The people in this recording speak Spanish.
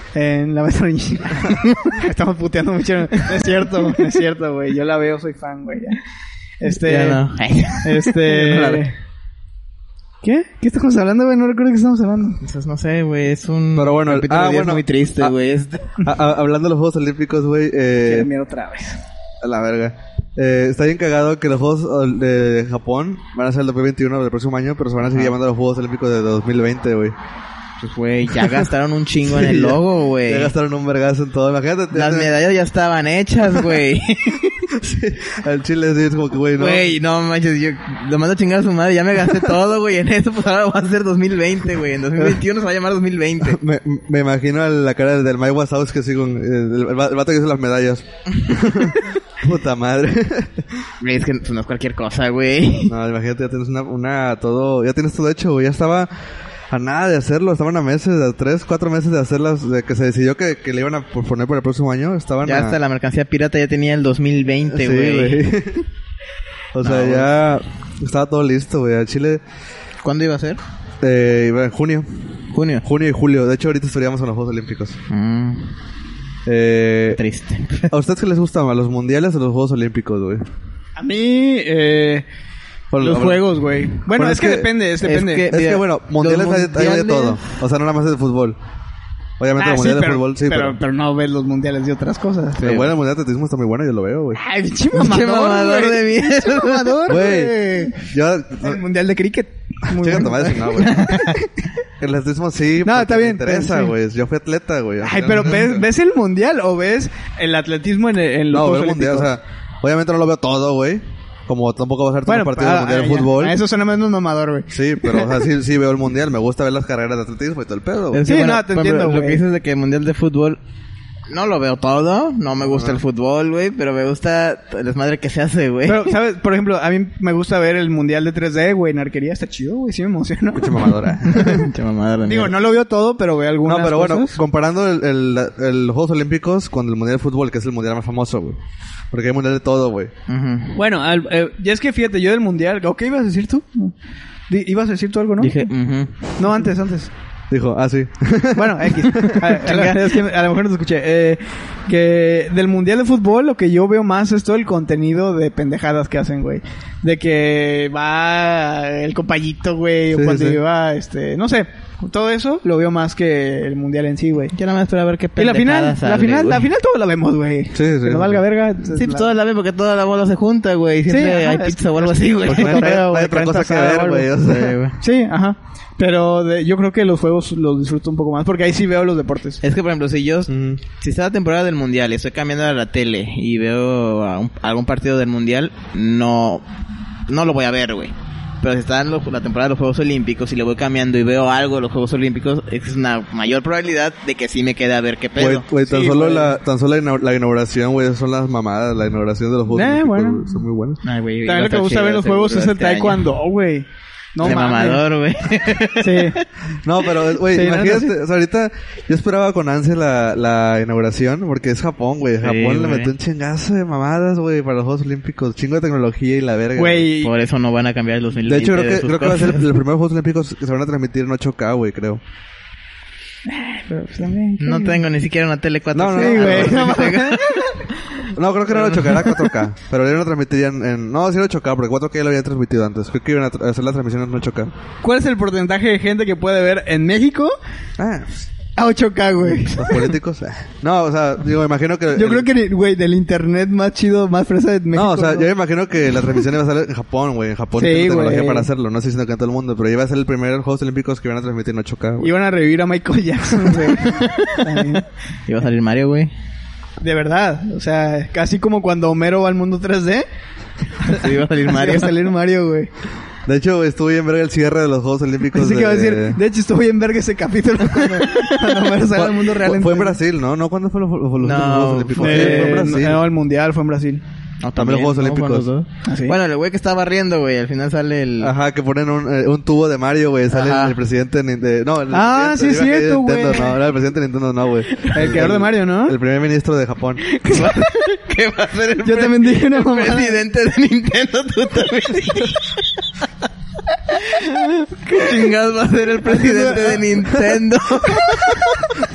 en la maestra Niña. Estamos puteando mucho. No es cierto, güey, no es cierto, güey. Yo la veo, soy fan, güey. ya. Este Ya no. No la Este. ve. ¿Qué? ¿Qué estamos hablando, güey? No recuerdo qué estamos hablando. Entonces, no sé, güey, es un... Pero bueno, el- capítulo ah, de días bueno. muy triste, Ah. güey. este. A- a- hablando de los Juegos Olímpicos, güey, eh, Quiero mirar otra vez. a la verga. Eh, está bien cagado que los Juegos ol- de Japón van a ser el 2021 del próximo año, pero se van a seguir llamando los Juegos Olímpicos de 2020, güey. Pues, güey, ya gastaron un chingo en Sí, el ya- logo, güey. Ya gastaron un vergazo en todo. Imagínate. Las medallas ya estaban hechas, güey. Al chile, sí, es como que, güey, no. Güey, no manches, yo lo mando a chingar a su madre, ya me gasté todo, güey, en eso, pues ahora lo va a hacer 2020, güey. En 2021 se va a llamar 2020. Me, me imagino a la cara del Mike Wazowski que sigue con eh, el, el va- el vato que hizo las medallas. Puta madre. Güey, es que pues, no es cualquier cosa, güey. no, imagínate, ya tienes una, una todo, ya tienes todo hecho, güey. Ya estaba a nada de hacerlo, estaban a meses, a tres, cuatro meses de hacerlas, de que se decidió que, que le iban a poner para el próximo año, estaban Ya a- hasta la mercancía pirata ya tenía el 2020, Sí, güey. güey. o sea, No, ya estaba todo listo, güey. A Chile, ¿Cuándo iba a ser? eh, iba en junio, Junio. junio y julio. De hecho, ahorita estaríamos en los Juegos Olímpicos. Mm, Eh, triste. ¿A ustedes qué les gusta más, los mundiales o los Juegos Olímpicos, güey? A mí, eh, Bueno, los bueno, juegos, güey. Bueno, bueno, es, es que, que- depende, es depende. que- Es que Mira, bueno, mundiales, los hay- hay de mundiales- todo. O sea, no nada más de fútbol. Obviamente, Ah, los sí, mundiales pero, de fútbol, sí, pero. pero, pero no ves los mundiales de otras cosas. pero bueno, el mundial de atletismo está muy bueno, yo lo veo, güey. Ay, pinche Qué mamador güey. de mierda. Mamador, Güey, güey. yo. El mundial de cricket. Muy Chica, bueno. tu madre, no, güey. El atletismo sí. No, porque está me bien, interesa, pero sí. güey. Yo fui atleta, güey. Ay, pero ¿ves, ves el mundial o ves el atletismo en, el- en los No, veo Juegos el mundial, o Olímpicos? sea. Obviamente no lo veo todo, güey. Como tampoco va a ser todo bueno, el partido del ah, mundial ah, de ya. fútbol. Ah, Eso suena menos mamador, güey. Sí, pero, o sea, sí, sí veo el mundial. Me gusta ver las carreras de atletismo y todo el pedo, güey. Sí, no, te por ejemplo, entiendo, Lo que güey. dices de que el mundial de fútbol No lo veo todo, no me gusta el fútbol, güey, pero me gusta el desmadre que se hace, güey. Pero, ¿sabes? Por ejemplo, a mí me gusta ver el mundial de 3D, güey. En arquería está chido, güey. Sí me emociona. Pinche mamadora. Pinche mamada de la Digo, mierda. no lo veo todo, pero veo No, algunas pero bueno, cosas. comparando el, el- el Juegos Olímpicos con el Mundial de Fútbol, que es el mundial más famoso, güey. Porque hay mundial de todo, güey. Ujú. Bueno, al- eh, ya es que fíjate, yo del mundial... ¿O qué ibas a decir tú? Di- ¿Ibas a decir tú algo, no? Dije, ujú. No, antes, antes. Dijo, ah, sí. Bueno, X. A, a la- es que a lo mejor no te escuché. Eh, que del Mundial de Fútbol lo que yo veo más es todo el contenido de pendejadas que hacen, güey. De que va el compañito, güey, o Sí, cuando sí. iba, este, no sé. Todo eso lo veo más que el Mundial en sí, güey. Yo nada más espero a ver qué Y la final, pendejadas la sale, final, la güey. final todo la vemos, güey. Sí, sí, Que no sí. valga verga. Sí, pues la- toda la vez porque toda la bola se junta, güey. Siempre Sí, ajá, hay es- pizza o algo así, güey. Porque no hay, no hay Cotorreo, güey, otra carnita cosa que asada o ver, algo. güey. O sea, güey. Sí, ajá. Pero de- yo creo que los juegos los disfruto un poco más porque ahí sí veo los deportes. Es que, por ejemplo, si yo... Mm. Si está la temporada del Mundial y estoy cambiando a la tele y veo a un- algún partido del Mundial, no, no lo voy a ver, güey. Pero si está en lo- la temporada de los Juegos Olímpicos y le voy cambiando y veo algo de los Juegos Olímpicos, es una mayor probabilidad de que sí me quede a ver qué Güey, pedo. güey, tan, Sí, solo güey. la, tan solo la inau- la inauguración, güey, son las mamadas. La inauguración de los Juegos Eh, Olímpicos, bueno. güey, son muy buenas. Ay, güey, También lo que me gusta ver en los juegos es el taekwondo, oh, güey. No, No mames. este mamador, güey. Sí. No, pero, güey, Sí, la neta, imagínate, sí. o sea, ahorita yo esperaba con ansia la, la inauguración, porque es Japón, güey. Japón le güey. metió un chingazo de mamadas, güey, para los Juegos Olímpicos. Chingo de tecnología y la verga. Güey, Por eso no van a cambiar los De hecho, creo que, creo que va a ser los primeros Juegos Olímpicos que se van a transmitir en 8K, güey, creo. Pero, pues, también, ¿qué? No tengo ni siquiera una tele Ah, 4 No, no, Sí, güey. No mames. No, creo que no era 8K, era 4K. Pero ya no transmitirían en... No, sí era 8K, porque 4K ya lo habían transmitido antes. Creo que iban a tra- hacer la transmisión en 8K. ¿Cuál es el porcentaje de gente que puede ver en México Ah, a 8K, güey? los políticos. ah. No, o sea, digo, imagino que... Yo el- creo que, ni- güey, del internet más chido, más fresa de México. No, o sea, yo me imagino que la transmisión iba a ser en Japón, güey. En Japón Sí, tiene tecnología güey. para hacerlo. No sé si no que en todo el mundo, pero iba a ser el primer Juegos Olímpicos que iban a transmitir en 8K, güey. Iban a revivir a Michael Jackson, güey. También. Iba a salir Mario, güey. De verdad. O sea, casi como cuando Homero va al mundo 3D. Sí, iba a salir Mario. Mario. a salir Mario, güey. De hecho, güey, estuvo bien verga el cierre de los Juegos Olímpicos. Así que Pues de- va a decir, de hecho, estuvo bien verga ese capítulo cuando, cuando Homero sale al mundo real. Fue, fue en 3D. Brasil, ¿no? ¿No? ¿Cuándo fue los, los- los últimos No, Juegos Olímpicos? fue- Sí, fue en Eh, Brasil. no, el mundial fue en Brasil. No, También los Juegos ¿no? Fueron Olímpicos. los dos. Ah, sí. Bueno, el güey que está barriendo, güey. Al final sale el... Ajá, que ponen un, eh, un tubo de Mario, güey. Sale Ajá. el presidente de Nintendo. No, el Ah, sí presidente- es iba a decir cierto, Nintendo, güey. No, era el presidente de Nintendo, no, güey. El creador de Mario, ¿no? El primer ministro de Japón. ¿Qué va, qué va a ser el Yo pre- también dije una el mamada. presidente de Nintendo? ¿Tú también? ¿Qué chingados va a ser el presidente de Nintendo?